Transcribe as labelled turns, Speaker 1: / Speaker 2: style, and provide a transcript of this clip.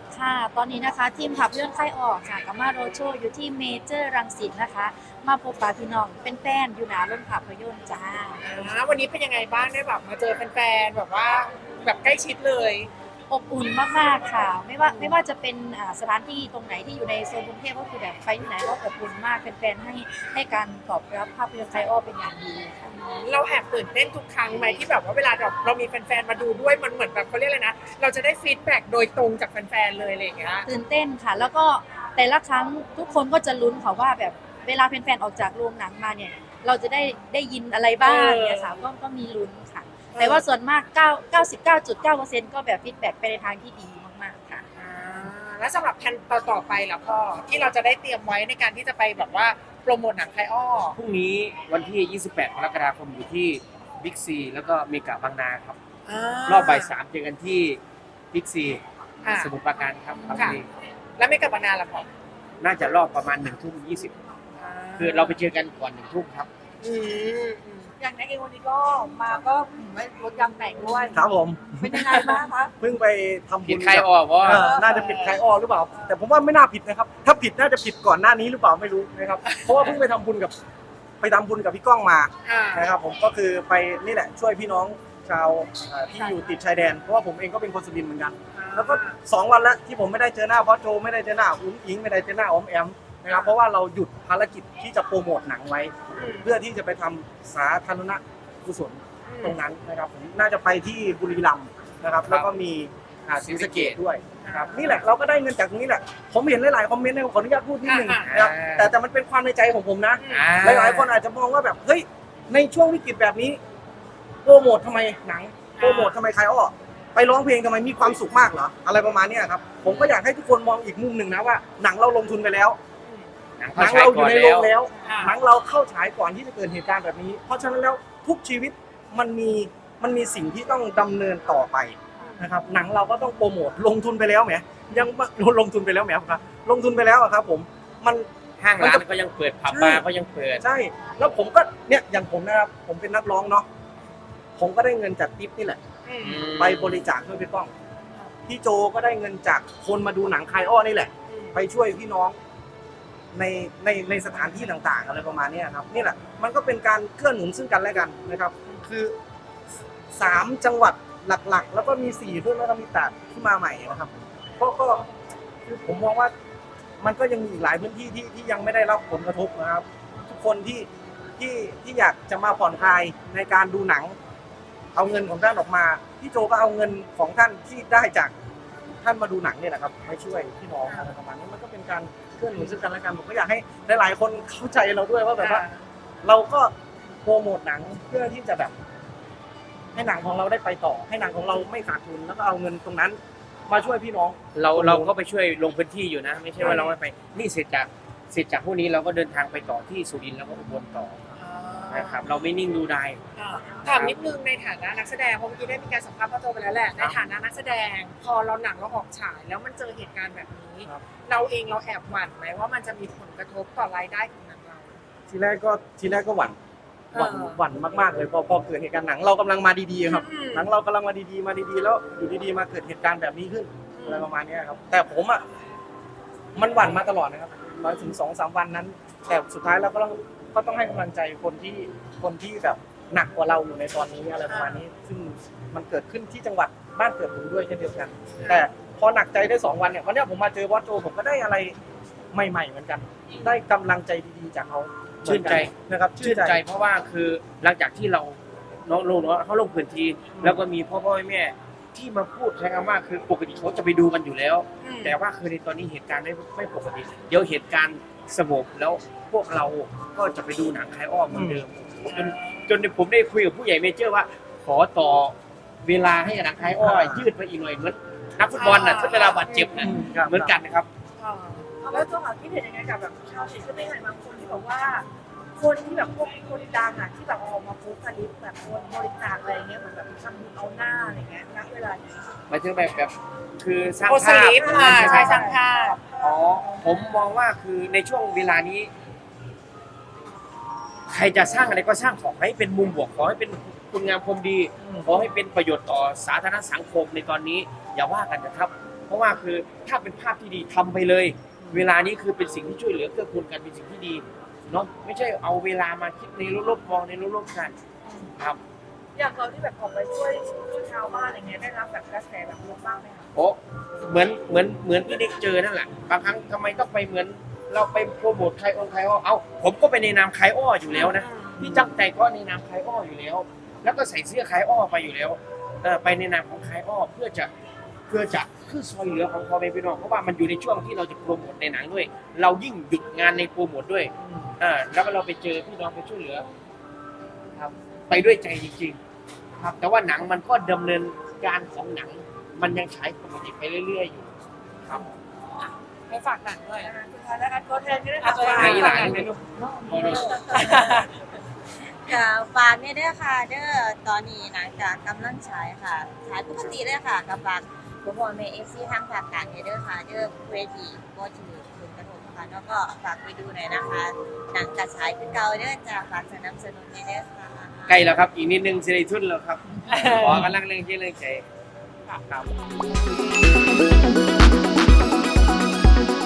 Speaker 1: ค่ะ ตอนนี้นะคะทีมขับเลื่อนไข้ออกค่ะกับมาโรโชอยู่ที่เมเจอร์รังสิตนะคะ มาพบปะพี่น้องเป็นแฟนอยู่หนาโรงภาพยนตร์จ้า
Speaker 2: อ่าวันนี้เป็นยังไงบ้างได้แบบมาเจอแฟนๆแบบว่าแบบใกล้ชิดเลย
Speaker 1: อบอุ่นมากๆค่ะ ไม่ว่าไม่ว่าจะเป็นอ่าสถานที่ตรงไหนที่อยู่ในโซนกรุงเทพก็คือแบบไปที่ไหนก็อบอุ่นมากแฟนๆให้ให้การตอบรับภาพยนตร์ไคออเป็นอย่างดีค่ะ
Speaker 2: เราแอบตื่นเต้นทุกครั้งไหมที่แบบว่าเวลาแบบเรามีแฟนๆมาดูด้วยมันเหมือนแบบเขาเรียกอะไรนะเราจะได้ฟีดแบ็กโดยตรงจากแฟนๆเลยอะไรอย่างเงี้ย
Speaker 1: ตื่นเต้นค่ะ แล้วก็แต่ละครั้งทุกคนก็จะลุ้นค่ะว่าแบบเวลาแฟนๆออกจากโรงหนังมาเนี่ย เราจะได้ได้ยินอะไรบ้างเนี่ยค่ะก็ก็มีลุ้นค่ะ แต่ว่าส่วนมาก 9 99.9%ก็แบบฟีดแบ็กไปในทางที่ดีมากๆค่ะ
Speaker 2: อ่าแล้วสำหรับแผนต่อๆไปล่ะพ่อที่เราจะได้เตรียมไว้ในการที่จะไปแบบว่าโปรโมทหนังไทยอ้อ
Speaker 3: พรุ่งนี้วันที่ 28 กรกฎาคมอยู่ที่บิ๊กซีแล้วก็เมกะบางนาครับ รอบบ่ายสามเจอกันที่บิ๊กซี
Speaker 2: อ่า
Speaker 3: สมุทรปราการครับบาง
Speaker 2: ค่ะ
Speaker 3: ที
Speaker 2: แล้วไม่กลับมานานละพ่อ
Speaker 3: น่าจะรอบประมาณหนึ่งทุ่มยี่สิบคือเราไปเจอกันก่อนหนึ่งทุ่มครับ
Speaker 2: อืมอืม
Speaker 4: อย่างในเองวันนี้ก็มาก็ไม่รถยางแต่งด้วย
Speaker 5: ครับผม
Speaker 4: เป็นยังไงบ้างคะ
Speaker 5: เพิ่งไปทำบุ
Speaker 3: ผิด
Speaker 5: ญ
Speaker 3: ใคร
Speaker 5: กับ
Speaker 3: ออกว่า
Speaker 5: เออน่าจะผิดใครอ้อหรือเปล่า แต่ผมว่าไม่น่าผิดนะครับ ถ้าผิดน่าจะผิดก่อนหน้านี้หรือเปล่าไม่รู้นะครับ เพราะว่าเพิ่งไปทำบุญกับ ไปทำบุญกับพี่ก้องมา
Speaker 2: อ่า
Speaker 5: นะครับผมก็คือไปนี่แหละช่วยพี่น้องชาวเอ่อที่อยู่ติดชายแดน เพราะว่าผมเองก็เป็นคนสุรินทร์เหมือนกัน แล้วก็สองวันแล้วที่ผมไม่ได้เจอหน้าบอสโจไม่ได้เจอหน้าอุ้งอิงไม่ได้เจอหน้าออมแอมนะครับเพราะว่าเราหยุดภารกิจที่จะโปรโมทหนังไว้ เพื่อที่จะไปทำสาธารณกุศลตรงนั้นนะครับผมน่าจะไปที่บุรีรัมย์นะครับ แล้วก็มีอ่าศรีสะเกดด้วยนะครับนี่แหละเราก็ได้เงินจากตรงนี้แหละ ผมเห็นหลายๆคอมเมนต์เนี่ยขออนุญาตพูดนิดนึง
Speaker 2: อ่า
Speaker 5: นะครับ
Speaker 3: อ่า
Speaker 5: แต่แต่มันเป็นความในใจของผมนะ
Speaker 3: อ่
Speaker 5: หลายๆคนอาจจะมองว่าแบบเฮ้ยในช่วงวิกฤตแบบนี้โปรโมททำไมหนังโปรโมททำไมใครอ้อไปร้องเพลงทำไมมีความสุขมากเหรออะไรประมาณเนี้ยครับผมก็อยากให้ทุกคนมองอีกมุมหนึ่งนะว่าหนังเราลงทุนไปแล้ว
Speaker 3: หนัง
Speaker 5: ห
Speaker 3: เขา
Speaker 5: นัง
Speaker 3: ฉาย
Speaker 5: เราอ
Speaker 3: ก่อยู่น
Speaker 5: ใน
Speaker 3: แล้
Speaker 5: โรง
Speaker 3: ว
Speaker 5: แล้ว
Speaker 2: อ่า
Speaker 5: หนังเราเข้าฉายก่อนที่จะเกิดเหตุการณ์แบบนี้ เพราะฉะนั้นแล้วทุกชีวิตมันมีมันมีสิ่งที่ต้องดำเนินต่อไปนะครับหนังเราก็ต้องโปรโมทลงทุนไปแล้วแหมยังไม่ลงทุนไปแล้วแหมครับลงทุนไปแล้วอะครับผมมัน
Speaker 3: ห้างร้านก็ยังเปิดผับบาร์ก็ยังเปิด
Speaker 5: ใช่แล้วผมก็เนี่ยอย่างผมนะครับผมเป็นนักร้องเนาะผมก็ได้เงินจากทิปนี่แหละ
Speaker 2: อืม
Speaker 5: ไปบริจาคช่วยพี่ก้องพี่โจก็ได้เงินจากคนมาดูหนังคายอ้อนี่แหละ ไปช่วยพี่น้อง ในในในสถานที่ต่างๆอะไรประมาณนี้ครับนี่แหละมันก็เป็นการเกื้อหนุนซึ่งกันและกันนะครับ คือสามจังหวัดหลักๆ แล้วก็มีสี่เพื่อนแล้วก็มีตราดที่มาใหม่นะครับก็ก็คือผมมองว่ามันก็ยังมีอีกหลายพื้นที่ที่ที่ยังไม่ได้รับผลกระทบนะครับ ทุกคนที่ที่ที่อยากจะมาผ่อนคลายในการดูหนัง เอาเงินของท่านออกมาพี่โจก็เอาเงินของท่านที่ได้จากท่านมาดูหนังเนี่ยนะครับไปช่วยพี่น้องอะไรประมาณนี้มันก็เป็นการ เกื้อหนุนซึ่งกันและกันผมก็อยากให้หลายๆคนเข้าใจเราด้วยว่าแบบว่า เราก็โปรโมทหนังเพื่อที่จะแบบ ให้หนังของเราได้ไปต่อ ให้หนังของเราไม่ขาดทุนแล้วก็เอาเงินตรงนั้น มาช่วยพี่น้อง
Speaker 3: เราเราก็ไปช่วยลงพื้นที่อยู่นะ ไม่ใช่ว่าเราไม่ไป นี่เสร็จจากเสร็จจากพวกนี้เราก็เดินทางไปต่อที่สุรินทร์แล้วก็อุบลต่อ นะครับเราไม่นิ่งดูได้
Speaker 2: อ่าถามนิดนึงในฐานะนักแสดงเพราะเมื่อกี้ได้มีการสัมภาษณ์พ่อโจไปแล้วแหละในฐานะนักแสดง พอเราหนังเราออกฉาย แล้วมันเจอเหตุการณ์แบบนี้
Speaker 5: ครับ
Speaker 2: เราเองเราแอบหวั่นไหมว่ามันจะมีผลกระทบต่อรายได้ของหนังเรา
Speaker 5: ทีแรกก็ทีแรกก็หวั่นหวั่น
Speaker 2: เออ
Speaker 5: หวั่นมากๆเลยพอพอเกิดเหตุการณ์หนังเรากำลังมาดีๆครับ
Speaker 2: อืม
Speaker 5: หนังเรากำลังมาดีๆมาดีๆแล้วอยู่ดีๆมาเกิดเหตุการณ์แบบนี้ขึ้น อะไรประมาณเนี้ยครับ แต่ผมอะมันหวั่นมาตลอดนะครับมาถึงสองสามวันนั้น แต่สุดท้ายเราก็ต้อง ก็ต้องให้กำลังใจคนที่คนที่แบบหนักกว่าเราอยู่ในตอนนี้อะไรประมาณนี้ ซึ่งมันเกิดขึ้นที่จังหวัดบ้านเกิดผมด้วยเช่นเดียวกัน แต่พอหนักใจได้สองวันเนี่ยวันเนี้ยผมมาเจอบอสโจผมก็ได้อะไรใหม่ๆเหมือนกัน ได้กำลังใจดีๆจากเขา
Speaker 3: ชื่นใจ
Speaker 5: นะครับ
Speaker 3: ชื่นใจ เพราะว่าคือหลังจากที่เราน้องลงเนาะเขาลงพื้นที่แล้วก็มีพ่อพ่อแม่แม่ที่มาพูดใช้คำว่าคือปกติเขาจะไปดูกันอยู่แล้ว
Speaker 2: อืม
Speaker 3: แต่ว่าคือในตอนนี้เหตุการณ์ไม่ไม่ปกติ เดี๋ยวเหตุการณ์ สงบแล้วพวกเราก็จะไปดูหนังคลายอ้อมเหมือนเดิมจนจนผมได้คุยกับผู้ใหญ่เมเจอร์ว่า ขอต่อเวลาให้หนังคลายอ้อยืดไปอีกหน่อยเหมือนนักฟุตบอลน่ะถ้าเวลาบาดเจ็บน่ะ
Speaker 5: อืมครับ
Speaker 3: เหมือนกันนะครับ
Speaker 2: อ่า
Speaker 4: แล้วตัวเขาคิดเห็นยังไงกับแบบชาวเน็ตก็ได้เห็นบางคนที่บอกว่า คนที่แบบพวกคนดังอะที่แบบออกมาโพสต์สลิปแบบคนบริจาคอะไรเงี้ยเหมือนแบบทำบุญเอาหน้าอะไรเงี้ยณเวลานี้
Speaker 3: หมายถึงแบบแบบคือสร้าง
Speaker 2: โพสต์ส
Speaker 3: ภาพ
Speaker 2: ลิปค่ะใช่สร้างภาพ
Speaker 3: อ๋อผมมองว่าคือในช่วงเวลานี้ ใครจะสร้างอะไรก็สร้างขอให้เป็นมุมบวกขอให้เป็นคุณงามความดีขอให้เป็นประโยชน์ต่อสาธารณสังคมในตอนนี้ อย่าว่ากันนะครับ เพราะว่าคือถ้าเป็นภาพที่ดีทำไปเลย เวลานี้คือเป็นสิ่งที่ช่วยเหลือเกื้อกูลกันเป็นสิ่งที่ดี เนาะไม่ใช่เอาเวลามาคิดในลบๆมองในลบๆกันครับ
Speaker 4: อย่างเราที่แบบออกไปช่วยช่วยชาวบ้านอะไรเงี้ยได้รับแบบกระแสแบบลบบ้างไหมคะ
Speaker 3: โอ้เหมือนเหมือนเหมือนที่ได้เจอนั่นแหละบางครั้งทำไมต้องไปเหมือน เราไปโปรโมทใครองใครอ้อเอาผมก็ไปในนามใครอ้ออยู่แล้วนะพี่ตั้งใจก็ในนามใครอ้ออยู่แล้ว แล้วก็ใส่เสื้อใครอ้อไปอยู่แล้วเออไปในนามของใครอ้อเพื่อจะเพื่อจะคือซอยเหลือของพ่อแม่พี่น้องเพราะว่ามันอยู่ในช่วงที่เราจะโปรโมทในหนังด้วย เรายิ่งหยุดงานในโปรโมทด้วย เออแล้วก็เราไปเจอพี่น้องไปช่วยเหลือ ครับ ไปด้วยใจจริง ๆ ครับ แต่ว่าหนังมันก็ดำเนินการของหนัง มันยังฉายปกติไปเรื่อย ๆ อยู่ ครับ
Speaker 2: ให้ฝากหนังด้วย
Speaker 4: นะคะสุดท้ายแล้วกันตัวแทนก็ได้
Speaker 2: อะ
Speaker 4: ค่ะ
Speaker 2: ตัวแท
Speaker 3: ไหน
Speaker 2: น
Speaker 3: หลานเนี่ยพอดี
Speaker 6: ค่ะฝากเนี่ยเด้อค่ะ เด้อตอนนี้หนังจากกำลังฉายค่ะฉายปกติเลยค่ะกับฝากผู้พ่อแม่เอฟซีทางภาคกลางเนี่ยเด้อค่ะ เด้อเวทีก็ถือผลกระทบ ค่ะแล้วก็ฝากไปดูหน่อยนะคะหนังกระฉายคือเก่าเด้อจะฝากสนับสนุนเนี่ยเด้อค่ะ
Speaker 3: ใกล้แล้วครับ อีกนิดนึงสิริทุนแล้วครับขอกำลังเร่งที่เร่งใจครับ